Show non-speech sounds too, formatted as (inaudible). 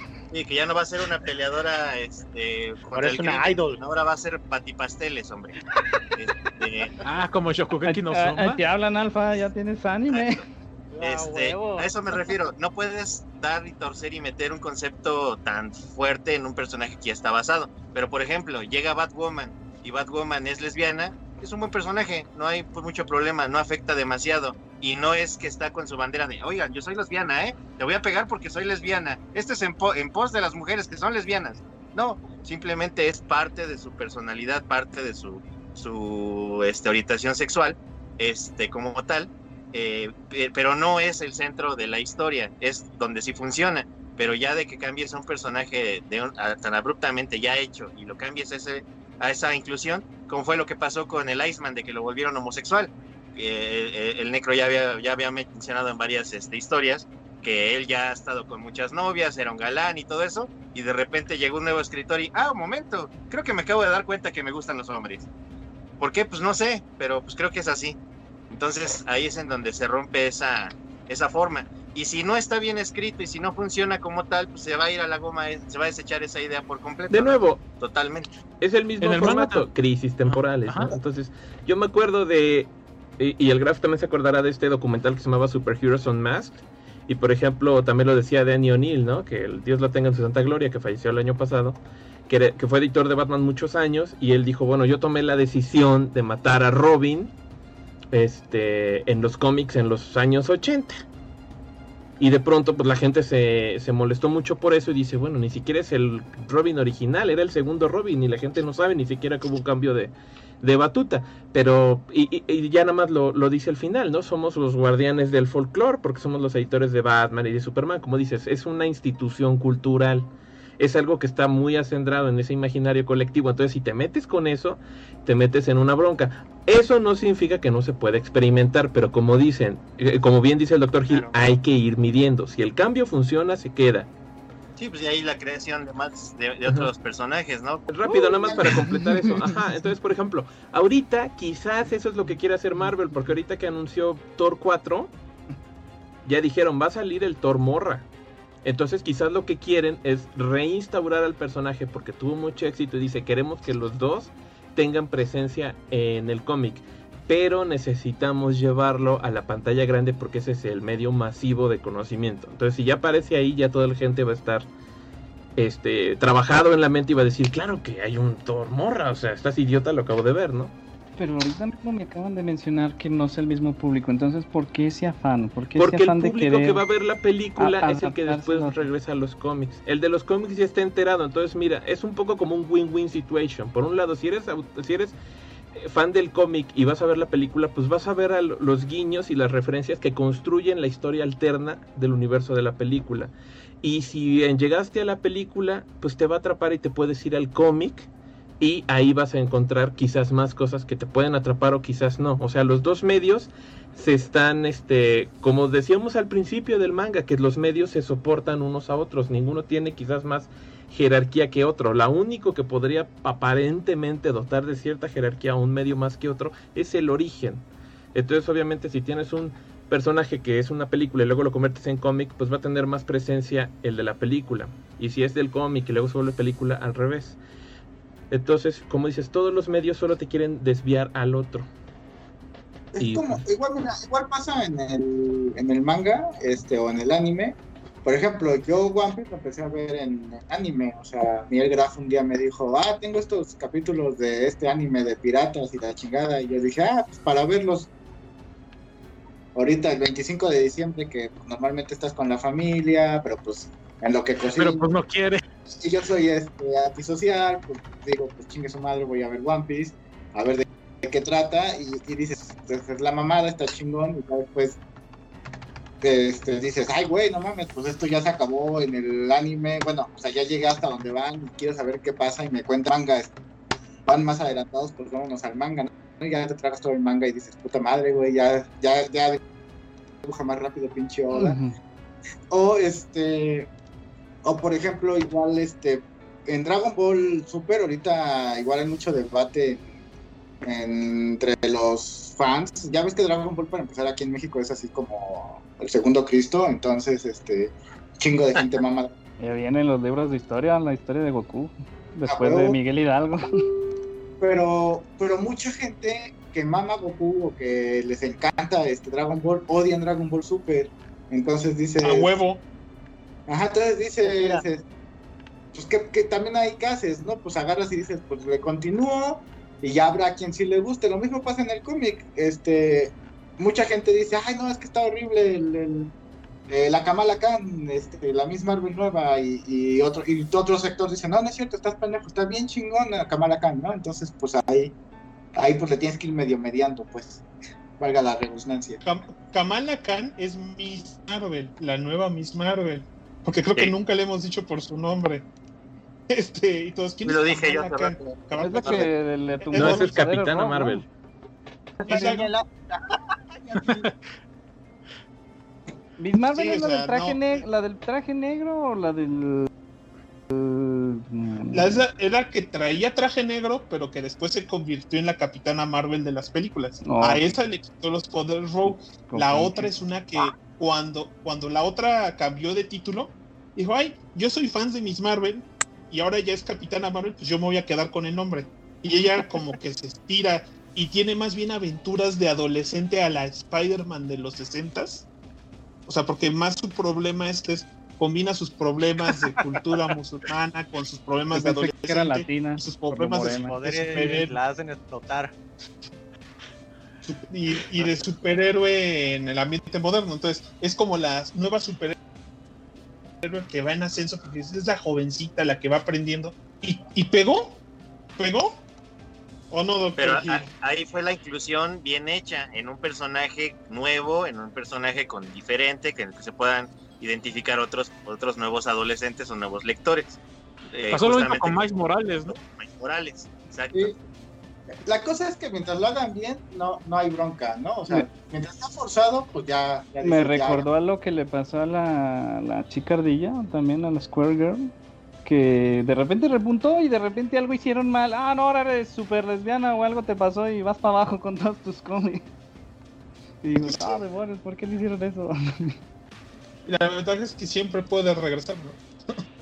Sí, que ya no va a ser una peleadora este ahora es una idol. ahora va a ser patipasteles hombre. (laughs) Este, ah como Shokugeki no Soma te hablan alfa ya tienes anime este, a eso me refiero no puedes dar y torcer y meter un concepto tan fuerte en un personaje que ya está basado pero por ejemplo llega Batwoman y Batwoman es lesbiana es un buen personaje, no hay pues, mucho problema, no afecta demasiado. Y no es que está con su bandera de, oigan, yo soy lesbiana, ¿eh? Te voy a pegar porque soy lesbiana. Este es en, pos de las mujeres que son lesbianas. No, simplemente es parte de su personalidad, parte de su, su este, orientación sexual, este, como tal. Eh, pero no es el centro de la historia, es donde sí funciona. Pero ya de que cambies a un personaje de tan abruptamente ya hecho y lo cambies ese a esa inclusión, como fue lo que pasó con el Iceman, de que lo volvieron homosexual. Eh, el Necro ya había, ya había mencionado en varias este, historias que él ya ha estado con muchas novias, era un galán y todo eso, y de repente llegó un nuevo escritor y, ah, un momento, creo que me acabo de dar cuenta que me gustan los hombres. ¿Por qué? Pues no sé, pero pues creo que es así. Entonces ahí es en donde se rompe esa, esa forma. Y si no está bien escrito y si no funciona como tal, pues se va a ir a la goma, eh, se va a desechar esa idea por completo. De nuevo, totalmente. Es el mismo formato, crisis temporales. Entonces, yo me acuerdo de, y, el Graf también se acordará de este documental que se llamaba Superheroes Unmasked. Y por ejemplo, también lo decía Danny O'Neill, ¿no? Que el Dios lo tenga en su santa gloria, que falleció el año pasado, que, que fue editor de Batman muchos años. Y él dijo, bueno, yo tomé la decisión de matar a Robin este, en los cómics en los años 80 y de pronto, pues la gente se, se, molestó mucho por eso y dice, bueno, ni siquiera es el Robin original, era el segundo Robin y la gente no sabe ni siquiera que hubo un cambio de, de batuta. Pero, y, ya nada más lo, lo, dice al final, ¿no? Somos los guardianes del folclore porque somos los editores de Batman y de Superman. Como dices, es una institución cultural. Es algo que está muy acendrado en ese imaginario colectivo. Entonces, si te metes con eso, te metes en una bronca. Eso no significa que no se pueda experimentar, pero como dicen, eh, como bien dice el doctor Gil, Claro. hay que ir midiendo. Si el cambio funciona, se queda. Sí, pues y ahí la creación de más de, de otros personajes, ¿no? Rápido, nada más para completar eso. (laughs) Ajá, entonces, por ejemplo, ahorita quizás eso es lo que quiere hacer Marvel, porque ahorita que anunció Thor 4, ya dijeron, va a salir el Thor Morra. Entonces quizás lo que quieren es reinstaurar al personaje porque tuvo mucho éxito y dice, queremos que los dos tengan presencia en el cómic. Pero necesitamos llevarlo a la pantalla grande porque ese es el medio masivo de conocimiento. Entonces si ya aparece ahí, ya toda la gente va a estar este, trabajado en la mente y va a decir, claro que hay un Thor morra, o sea, estás idiota, lo acabo de ver, ¿no? Pero ahorita mismo me acaban de mencionar que no es el mismo público, entonces ¿por qué ese afán? ¿Por qué Porque ese el afán de público que va a ver la película a- es el que después a- regresa a los cómics. El de los cómics ya está enterado, entonces mira, es un poco como un win-win situation. Por un lado, si eres, si eres eh, fan del cómic y vas a ver la película, pues vas a ver a lo- los guiños y las referencias que construyen la historia alterna del universo de la película. Y si llegaste a la película, pues te va a atrapar y te puedes ir al cómic y ahí vas a encontrar quizás más cosas que te pueden atrapar o quizás no. O sea, los dos medios se están, este, como decíamos al principio del manga, que los medios se soportan unos a otros, ninguno tiene quizás más jerarquía que otro. La único que podría aparentemente dotar de cierta jerarquía a un medio más que otro es el origen. Entonces, obviamente, si tienes un personaje que es una película y luego lo conviertes en cómic, pues va a tener más presencia el de la película. Y si es del cómic y luego se vuelve película, al revés. Entonces, como dices, todos los medios solo te quieren desviar al otro. Es Y- como, igual, mira, igual pasa en el, en el manga este, o en el anime. Por ejemplo, yo One Piece lo empecé a ver en anime. O sea, Miguel Graf un día me dijo, ah, tengo estos capítulos de este anime de piratas y la chingada. Y yo dije, ah, pues para verlos. Ahorita, el 25 de diciembre, que pues, normalmente estás con la familia, pero pues en lo que cocinas. Pero pues no quiere. si yo soy este antisocial, pues digo, pues chingue su madre, voy a ver One Piece, a ver de, de qué trata, y, y dices, pues, es la mamada, está chingón, y después este, dices, ay güey, no mames, pues esto ya se acabó en el anime, bueno, o sea, ya llegué hasta donde van y quiero saber qué pasa y me cuentan manga, van más adelantados, pues vámonos al manga, ¿no? Y ya te tragas todo el manga y dices, puta madre, güey, ya, ya, ya dibuja más rápido, pinche Oda. Ujú. O este, o por ejemplo, igual este, en Dragon Ball Super, ahorita igual hay mucho debate entre los fans. Ya ves que Dragon Ball para empezar aquí en México es así como el segundo Cristo, entonces este, chingo de gente mama. (laughs) Ya vienen los libros de historia, la historia de Goku, después de. Miguel Hidalgo. (laughs) Pero, pero mucha gente que mama Goku o que les encanta este Dragon Ball odian Dragon Ball Super. Entonces dice, A huevo. Ajá, entonces dices, Mira. dices, pues que, que también hay que haces, ¿no? Pues agarras y dices, pues le continúo y ya habrá quien sí le guste. Lo mismo pasa en el cómic. Este, mucha gente dice, ay, no, es que está horrible el, el- eh, la Kamala Khan, este, la misma Marvel nueva y, y otro y otro sector dice, no, no es cierto, estás pendejo, está bien chingón la Kamala Khan, ¿no? Entonces, pues ahí, ahí pues le tienes que ir medio mediando, pues, valga la redundancia. Kam- Kamala Khan es Miss Marvel, la nueva Miss Marvel. Porque creo que nunca le hemos dicho por su nombre. (laughs) Este, y todos, ¿quién Lo es dije yo hace Es la que le tumbó No, el es poder Capitana. Marvel. Es la- Señala- Miss Marvel Sí, es o la sea, del traje no. negro, la del traje negro o la del la- era que traía traje negro, pero que después se convirtió en la Capitana Marvel de las películas. No. A esa le quitó los poderes Rogue. La otra es una que cuando, cuando la otra cambió de título, dijo, ay, yo soy fan de Miss Marvel y ahora ya es Capitana Marvel, pues yo me voy a quedar con el nombre. Y ella como que se estira y tiene más bien aventuras de adolescente a la Spider-Man de los 60s. O sea, porque más su problema es que es- combina sus problemas de cultura musulmana con sus problemas de Pensé que era adolescente latina. sus problemas de, poderes la hacen explotar. Y, y de superhéroe en el ambiente moderno. Entonces, es como la nueva superhéroe que va en ascenso, porque es la jovencita la que va aprendiendo. ¿Y, y pegó? ¿Pegó? ¿O no, doctor? Pero a- ahí fue la inclusión bien hecha en un personaje nuevo, en un personaje con diferente, que en el que se puedan identificar otros, otros nuevos adolescentes o nuevos lectores. eh, Pasó lo mismo con Miles Morales, ¿no? Miles Morales, exacto. La cosa es que mientras lo hagan bien, no, no hay bronca, ¿no? O sea, mientras está forzado, pues ya. ya Me ya, recordó a lo que le pasó a la, la chica ardilla, también a la Square Girl, que de repente repuntó y de repente algo hicieron mal. Ah, no, ahora eres súper lesbiana o algo te pasó y vas para abajo con todos tus cómics. Y digo, ah, demonios, ¿por qué le hicieron eso? (laughs) La ventaja es que siempre puede regresar, ¿no?